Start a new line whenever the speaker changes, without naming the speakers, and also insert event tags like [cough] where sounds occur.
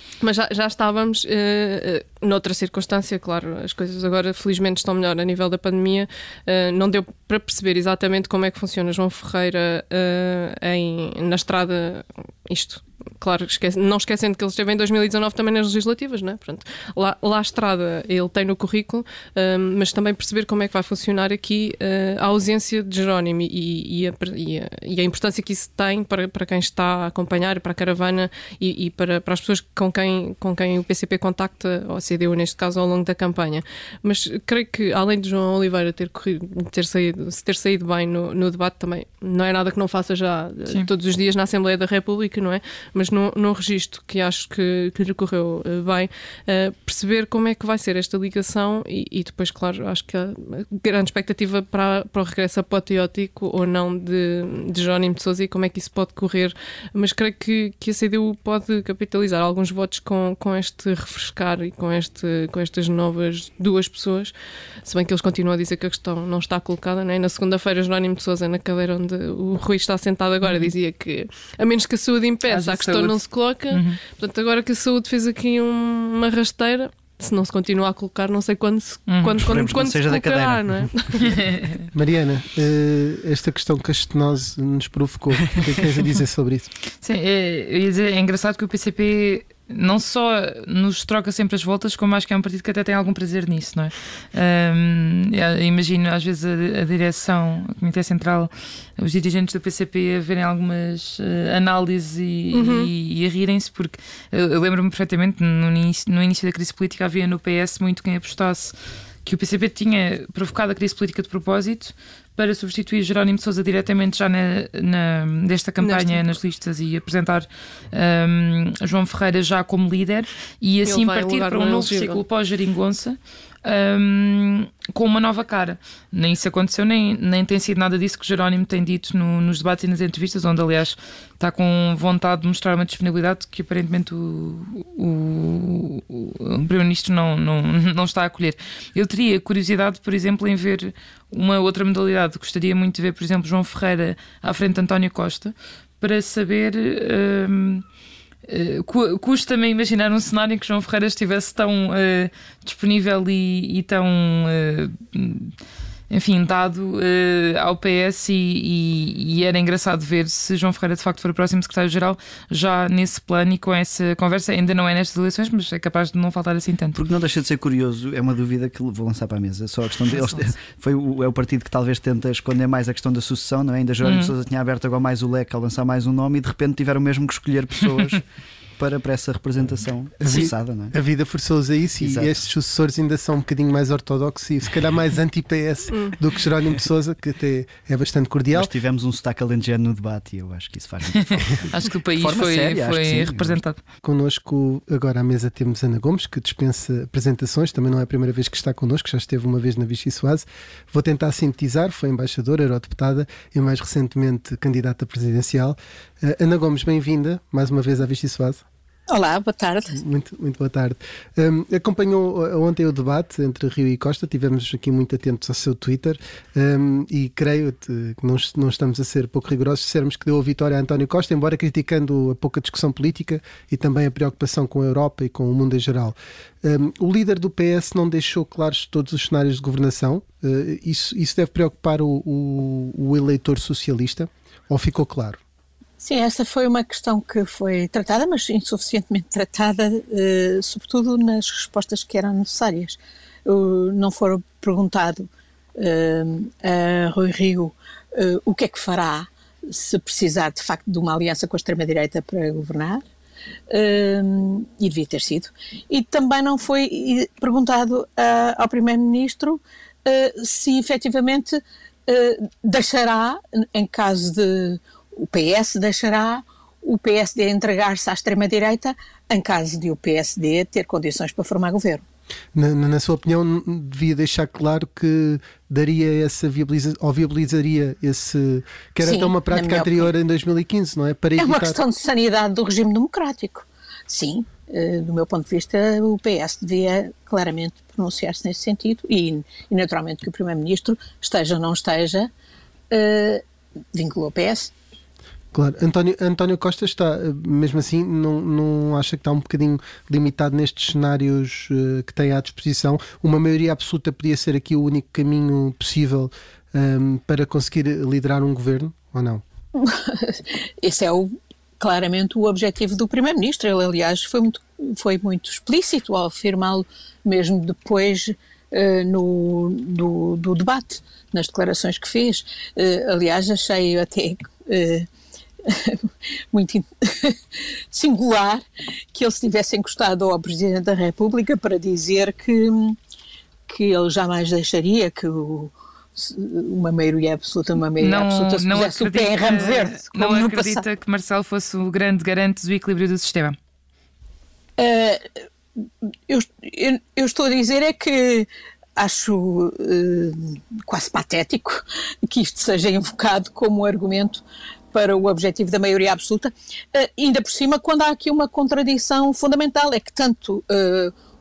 Mas já, já estávamos uh, uh, noutra circunstância, claro, as coisas agora felizmente estão melhor a nível da pandemia. Uh, não deu para perceber exatamente como é que funciona João Ferreira em, na estrada, isto claro, esquece, não esquecendo que ele esteve em 2019 também nas legislativas, não é? Portanto, lá, lá a estrada ele tem no currículo, um, mas também perceber como é que vai funcionar aqui uh, a ausência de Jerónimo e, e, a, e, a, e, a, importância que isso tem para, para quem está a acompanhar, para a caravana e, para, para as pessoas com quem, com quem o PCP contacta, ou a CDU neste caso, ao longo da campanha. Mas creio que, além de João Oliveira ter, corrido, ter, saído, ter saído bem no, no debate, também não é nada que não faça já Sim. todos os dias na Assembleia da República, não é? Mas num, num registro que acho que, que lhe correu eh, bem, uh, perceber como é que vai ser esta ligação e, e, depois, claro, acho que a grande expectativa para, para o regresso apoteótico ou não de, de Jónimo de Sousa e como é que isso pode correr, mas creio que, que a CDU pode capitalizar alguns votos com, com este refrescar e com, este, com estas novas duas pessoas, se bem que eles continuam a dizer que a questão não está colocada, né? na segunda-feira Jerónimo de Sousa na cadeira onde o Rui está sentado agora, uhum. dizia que a menos que a saúde impeça, a questão saúde. não se coloca. Uhum. Portanto, agora que a saúde fez aqui um, uma rasteira, se não se continua a colocar, não sei quando, uhum. quando, quando, quando se colocará, não é? [laughs]
Mariana, eh, esta questão que a estenose nos provocou, o que é que tens a dizer sobre isso?
Sim, é, é engraçado que o PCP não só nos troca sempre as voltas, como acho que é um partido que até tem algum prazer nisso, não é? Um, imagino às vezes a, a, direção, o Comitê Central, os dirigentes do PCP a verem algumas uh, análises e, uhum. e, e a rirem-se, porque eu, eu lembro-me perfeitamente no início, no início da crise política havia no PS muito quem apostasse que o PCP tinha provocado a crise política de propósito para substituir Jerónimo de Sousa diretamente já na, na, nesta campanha nas listas e apresentar um, João Ferreira já como líder e assim partir para um novo ciclo pós-Jeringonça um, com uma nova cara. Nem isso aconteceu, nem, nem tem sido nada disso que Jerónimo tem dito no, nos debates e nas entrevistas, onde, aliás, está com vontade de mostrar uma disponibilidade que aparentemente o, o, o Primeiro-Ministro não, não, [laughs] não está a acolher. Eu teria curiosidade, por exemplo, em ver uma outra modalidade. Gostaria muito de ver, por exemplo, João Ferreira à frente de António Costa, para saber. Um, Uh, Custa-me imaginar um cenário em que João Ferreira estivesse tão uh, disponível e, e tão. Uh, enfim, dado uh, ao PS e, e, e, era engraçado ver se João Ferreira de facto for o próximo secretário-geral já nesse plano e com essa conversa, ainda não é nestas eleições, mas é capaz de não faltar assim tanto.
Porque não deixa de ser curioso, é uma dúvida que vou lançar para a mesa, só a questão deles. foi o, é o partido que talvez tenta esconder mais a questão da sucessão, não é? Ainda João hum. Sousa tinha aberto agora mais o leque a lançar mais um nome e de repente tiveram mesmo que escolher pessoas. [laughs] para, para essa representação forçada. Não é?
A vida forçou-os a isso Exato. e estes sucessores ainda são um bocadinho mais ortodoxos e se calhar mais anti-PS [laughs] hum. do que Jerónimo de Souza, que até é bastante cordial.
Nós tivemos um sotaque alentejano no debate e eu acho que isso faz muito [laughs]
Acho que o país foi, séria, foi sim, representado.
Connosco agora à mesa temos Ana Gomes, que dispensa apresentações, também não é a primeira vez que está connosco, já esteve uma vez na Vichy Soase. Vou tentar sintetizar, foi embaixadora, eurodeputada e mais recentemente candidata presidencial. Uh, Ana Gomes, bem-vinda mais uma vez à Vichy Soase.
Olá, boa tarde.
Muito, muito boa tarde. Um, acompanhou ontem o debate entre Rio e Costa, tivemos aqui muito atentos ao seu Twitter um, e creio que não, não estamos a ser pouco rigorosos se dissermos que deu a vitória a António Costa, embora criticando a pouca discussão política e também a preocupação com a Europa e com o mundo em geral. Um, o líder do PS não deixou claros todos os cenários de governação. Uh, isso, isso deve preocupar o, o, o eleitor socialista? Ou ficou claro?
Sim, essa foi uma questão que foi tratada, mas insuficientemente tratada, eh, sobretudo nas respostas que eram necessárias. Uh, não foram perguntado a Rui Rio o que é que fará se precisar de facto de uma aliança com a extrema-direita para governar. Uh, e devia ter sido. E também não foi perguntado uh, ao Primeiro-Ministro uh, se efetivamente uh, deixará, em caso de o PS, deixará o PSD entregar-se à extrema-direita em caso de o PSD ter condições para formar governo.
Na, na, sua opinião, devia deixar claro que daria essa viabiliza, ou viabilizaria esse. que era Sim, até uma prática anterior opinião. em 2015, não é?
Para é evitar... uma questão de sanidade do regime democrático. Sim, uh, do meu ponto de vista, o PS devia claramente pronunciar-se nesse sentido e, e, naturalmente, que o Primeiro-Ministro, esteja ou não esteja, uh, vinculou o PS
Claro, António, António Costa está, mesmo assim, não, não acha que está um bocadinho limitado nestes cenários uh, que tem à disposição? Uma maioria absoluta podia ser aqui o único caminho possível um, ehm, para conseguir liderar um governo, ou não? [laughs]
Esse é o, claramente o objetivo do Primeiro-Ministro. Ele, aliás, foi muito, foi muito explícito ao afirmá-lo, mesmo depois uh, no, do, do, debate, nas declarações que fez. Uh, aliás, achei até. Uh, [laughs] muito [laughs] singular que ele se tivesse encostado ao Presidente da República para dizer que, que ele jamais deixaria que o, uma maioria absoluta, uma maioria não, absoluta se não acredita, o pé em ramo verde.
Não acredita passado. que Marcelo fosse o grande garante do equilíbrio do sistema?
Uh, eu, eu, eu, estou a dizer é que acho uh, quase patético que isto seja invocado como argumento para o objetivo da maioria absoluta, uh, ainda por cima, quando há aqui uma contradição fundamental, é que tanto uh,